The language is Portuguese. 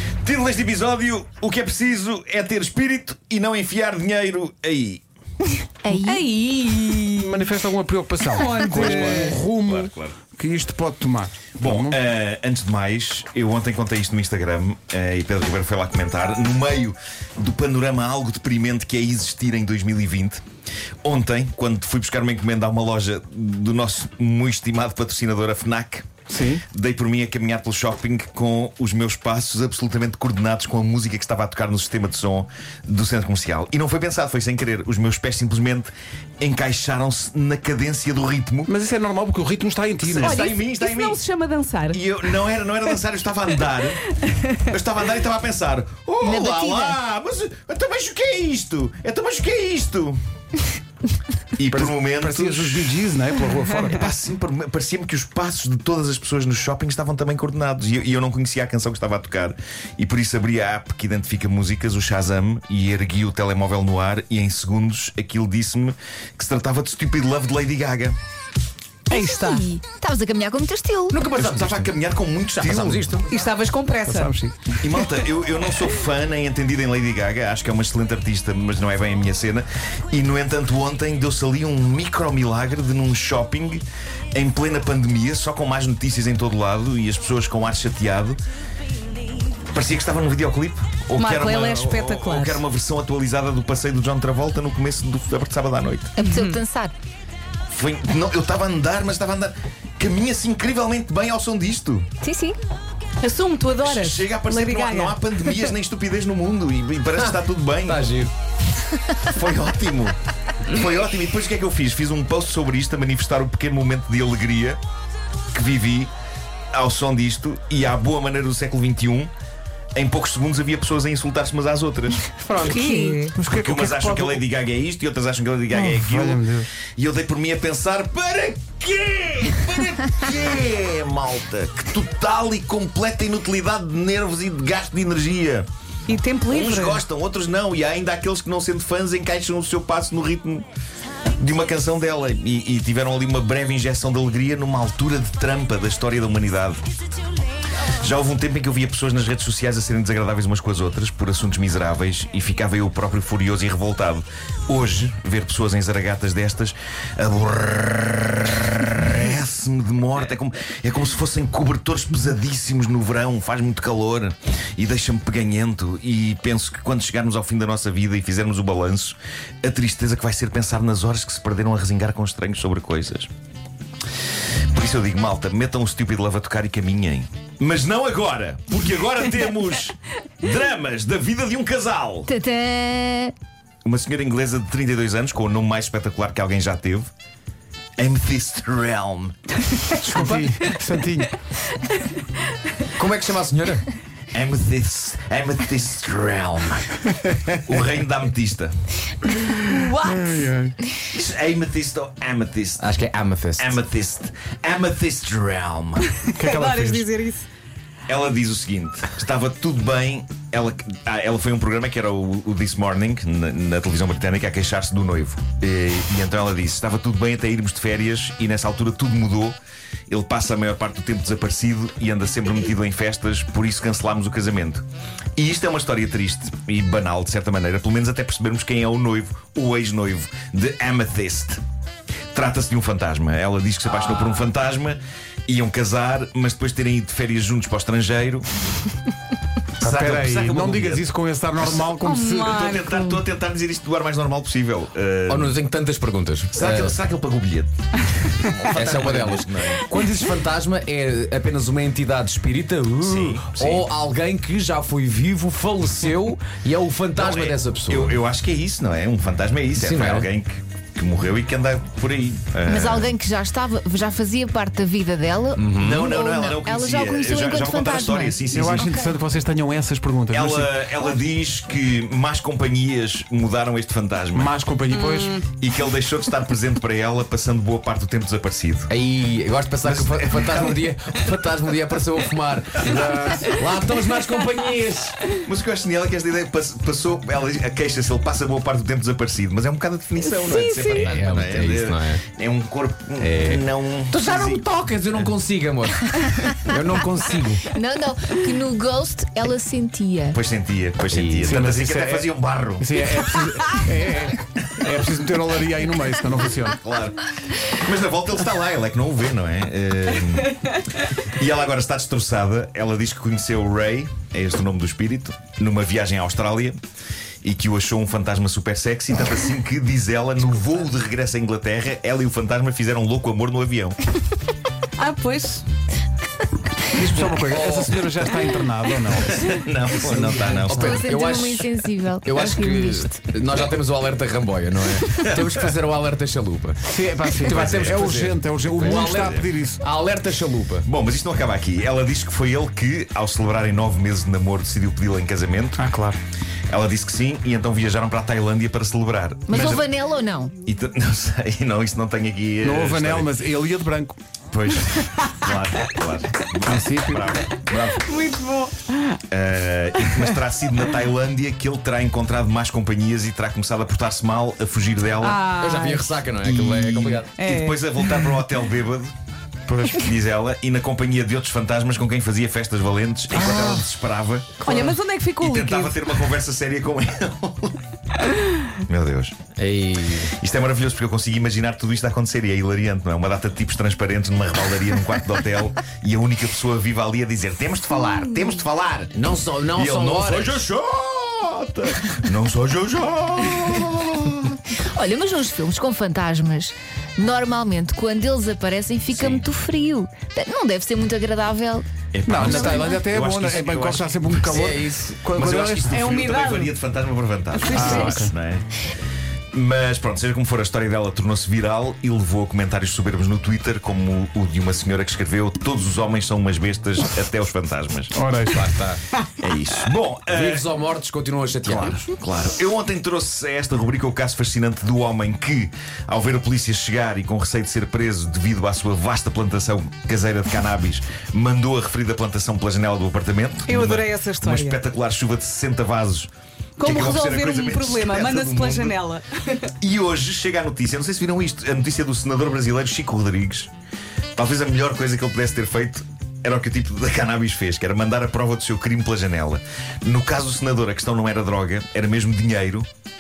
Título deste episódio: O que é preciso é ter espírito e não enfiar dinheiro aí. Aí. Aí! Manifesta alguma preocupação com este rumo Claro, claro. que isto pode tomar. Bom, Não? eh, antes de mais, eu ontem contei isto no Instagram eh, e Pedro Ribeiro foi lá comentar, no meio do panorama algo deprimente que é existir em 2020. Ontem, quando fui buscar uma encomenda a uma loja do nosso muito estimado patrocinador, a Fnac. Sim. Dei por mim a caminhar pelo shopping com os meus passos absolutamente coordenados com a música que estava a tocar no sistema de som do centro comercial. E não foi pensado, foi sem querer. Os meus pés simplesmente encaixaram-se na cadência do ritmo. Mas isso é normal porque o ritmo está em ti, não é? Está Olha, em isso- mim, está isso em mim. não se chama dançar. E eu não era, não era dançar, eu estava a andar. Eu estava a andar e estava a pensar: Oh, Na lá, batida. lá, mas então, mas o que é isto? Então, mas o que é isto? E por momentos. Parecias os Bee Gees, não é? Pela rua fora. Epá, sim, par- Parecia-me que os passos de todas as pessoas no shopping estavam também coordenados e eu, e eu não conhecia a canção que estava a tocar. E por isso abri a app que identifica músicas, o Shazam, e ergui o telemóvel no ar. E em segundos aquilo disse-me que se tratava de Stupid Love de Lady Gaga. Aí está. Ih, Estavas a caminhar com muito estilo. Nunca passava, estava a caminhar com muito estilo. Passámos isto. E estavas com pressa. Passámos, sim. E malta, eu, eu não sou fã nem entendido em Lady Gaga, acho que é uma excelente artista, mas não é bem a minha cena. E no entanto, ontem deu-se ali um micro milagre de num shopping em plena pandemia, só com mais notícias em todo lado e as pessoas com ar chateado. Parecia que estava num videoclipe. Ou Marco, que era uma, ele é ou- espetacular. Ou, que era uma versão atualizada do passeio do John Travolta no começo do da sábado à noite. Apeteceu-te dançar. Foi- não, eu estava a andar, mas estava a andar. Caminha-se incrivelmente bem ao som disto. Sim, sim. Assumo, tu adoras. Chega a parecer Lady que não há, Gaga. não há pandemias nem estupidez no mundo e, e parece que está tudo bem. Está giro. Foi ótimo. Foi ótimo. E depois o que é que eu fiz? Fiz um post sobre isto a manifestar o pequeno momento de alegria que vivi ao som disto e à boa maneira do século XXI. Em poucos segundos havia pessoas a insultar-se umas às outras. Pronto. Ih, Mas o que é que, Porque o que, é umas que acham que a pode... Lady Gaga é isto e outras acham que a Lady Gaga é Oh, valha-me aquilo. Deus. E eu dei por mim a pensar: para quê? Para quê, malta? Que total e completa inutilidade de nervos e de gasto de energia. E tempo Uns livre. gostam, outros não, e há ainda aqueles que, não sendo fãs, encaixam o seu passo no ritmo de uma canção dela e, e tiveram ali uma breve injeção de alegria numa altura de trampa da história da humanidade. Já houve um tempo em que eu via pessoas nas redes sociais a serem desagradáveis umas com as outras por assuntos miseráveis e ficava eu próprio furioso e revoltado. Hoje, ver pessoas em zaragatas destas aborrece-me de morte. É como, é como se fossem cobertores pesadíssimos no verão, faz muito calor e deixa-me peganhento. E penso que quando chegarmos ao fim da nossa vida e fizermos o balanço, a tristeza que vai ser pensar nas horas que se perderam a resingar com estranhos sobre coisas. Por isso eu digo, malta, metam o estúpido lava tocar e caminhem. Mas não agora, porque agora temos dramas da vida de um casal. Tadã. Uma senhora inglesa de 32 anos, com o nome mais espetacular que alguém já teve. Amethyst Realm. Santinho, Santinho. Como é que chama a senhora? Amethyst, Amethyst Realm. O reino da ametista. What? Diz Amethyst ou Amethyst? Acho que é Amethyst. Amethyst. Amethyst Realm. O que é que ela Adoras fez? dizer isso. Ela diz o seguinte: estava tudo bem. Ela, ah, ela foi a um programa que era o, o This Morning, na, na televisão britânica, a queixar-se do noivo. E, e então ela disse: estava tudo bem até irmos de férias, e nessa altura tudo mudou. Ele passa a maior parte do tempo desaparecido e anda sempre metido em festas, por isso cancelámos o casamento. E isto é uma história triste e banal, de certa maneira, pelo menos até percebermos quem é o noivo, o ex-noivo, de Amethyst. Trata-se de um fantasma. Ela diz que se apaixonou por um fantasma, iam casar, mas depois de terem ido de férias juntos para o estrangeiro. saca- Espera aí, saca uma não bilhete. digas isso com esse ar normal, como se. Olá. Estou a, tentar, estou a tentar dizer isto do ar mais normal possível. Uh, Oh, não tenho tantas perguntas. será, que Eh, ele, será que ele pagou o bilhete? essa é uma delas. Quando dizes fantasma, é apenas uma entidade espírita? Uh, Sim, sim. Ou alguém que já foi vivo, faleceu e é o fantasma Não, é- dessa pessoa? Eu, eu acho que é isso, não é? Um fantasma é isso. Sim, é não foi é? alguém que, que morreu e que anda por aí. Uh, Mas alguém que já estava, já fazia parte da vida dela. Uhum. não, não, ou não, ela não o Ela conhecia. já o conheceu Eu já, enquanto já vou contar a fantasma. história. Sim, sim, Eu sim. acho interessante que vocês tenham essas perguntas. mas Ela, ela diz que más companhias mudaram este sim. fantasma. Más companhia, pois. e que ele deixou de estar presente para ela, passando boa parte do tempo desaparecido. Aí, eu gosto de pensar que o fa- o fantasma um dia, o fantasma um dia apareceu a fumar. Lá estão as más companhias. Mas o que eu acho genial é que esta ideia pass- passou, ela diz- a queixa-se, ele passa boa parte do tempo desaparecido, mas é um bocado a definição, não é? Sim, De ser Sim. É, é, é isso, não é? É um corpo É. não. Tu já não me físico. tocas, eu não consigo, amor. Hum. Eu não consigo. Não, não, que no Ghost ela sentia. Pois sentia, pois sentia. Sim, Tanto mas assim que isso até é- fazia um barro. Sim, é, é preciso, é- é- é preciso meter olaria aí no meio, senão não funciona. Claro. Mas na volta ele está lá, ele é que não o vê, não é? Eh, E ela agora está destroçada. Ela diz que conheceu o Ray, é este o nome do espírito, numa viagem à Austrália e que o achou um fantasma super sexy. Tanto assim que, diz ela, no voo de regresso à Inglaterra, ela e o fantasma fizeram um louco amor no avião. Ah, pois. Diz-me só uma coisa, essa senhora já está internada ou não? Não, não está, não. Oh, Estou Pedro, a eu sentir-me acho- insensível. Eu acho Ao rir que disto. nós já temos o alerta Ramboia, não é? Temos que fazer o alerta Chalupa. Sim, pá, sim, Tu vai pá, sim. termos que é fazer. urgente, é urgente. O Tem. mundo está a pedir isso. A alerta Chalupa. Bom, mas isto não acaba aqui. Ela diz que foi ele que, ao celebrarem nove meses de namoro, decidiu pedi-la em casamento. Ah, claro. Ela disse que sim e então viajaram para a Tailândia para celebrar. Mas houve anel ou não? E t- não sei, não, isso não tem aqui. eh, Não houve história. anel, mas ele ia de branco. Pois, claro, claro. princípio. Bravo, bravo. Muito bom. Eh, e- mas terá sido na Tailândia que ele terá encontrado más companhias e terá começado a portar-se mal, a fugir dela. Ah, Eu já vi a ressaca, não é? Aquilo é complicado. E depois a voltar para o hotel bêbado. Diz ela, e na companhia de outros fantasmas com quem fazia festas valentes, enquanto ela desesperava Olha, mas onde é que ficou e o líquido? tentava ter uma conversa séria com ele. Meu Deus. Ei. Isto é maravilhoso porque eu consigo imaginar tudo isto a acontecer e é hilariante, não é? Uma data de tipos transparentes numa rebaldaria num quarto de hotel e a única pessoa viva ali a dizer: temos de falar, temos de falar. Não só, não e ele só não sou horas. Jojota! Não sou Jojota! Olha, mas nos filmes com fantasmas, normalmente quando eles aparecem fica Sim. muito frio. Não deve ser muito agradável. Epá, Não, mas na sim. Tailândia até é Eu acho bom, que né? isso- em eu Bangkok acho está que- sempre um calor. É isso. Quando- Mas quando eu acho que isto do É frio também umidade. varia de fantasma para fantasma. Ah, Acho, não é? Mas pronto, seja como for, a história dela tornou-se viral e levou a comentários soberbos no Twitter, como o de uma senhora que escreveu: Todos os homens são umas bestas, até os fantasmas. Ora, isto. Lá está. É isso. Bom, eh, Vivos ou mortos continuam a chatear. Claro. Eu ontem trouxe a esta rubrica o caso fascinante do homem que, ao ver a polícia chegar e com receio de ser preso devido à sua vasta plantação caseira de cannabis, mandou a referida plantação pela janela do apartamento. Eu Numa- adorei essa Uma história. espetacular chuva de 60 vasos. Como que acabou por ser a resolver coisa um menos problema? discreta Manda-se do pela mundo. janela. E hoje chega a notícia, não sei se viram isto, a notícia do senador brasileiro Chico Rodrigues. Talvez a melhor coisa que ele pudesse ter feito era o que o tipo da cannabis fez, que era mandar a prova do seu crime pela janela. No caso do senador, a questão não era droga, era mesmo dinheiro.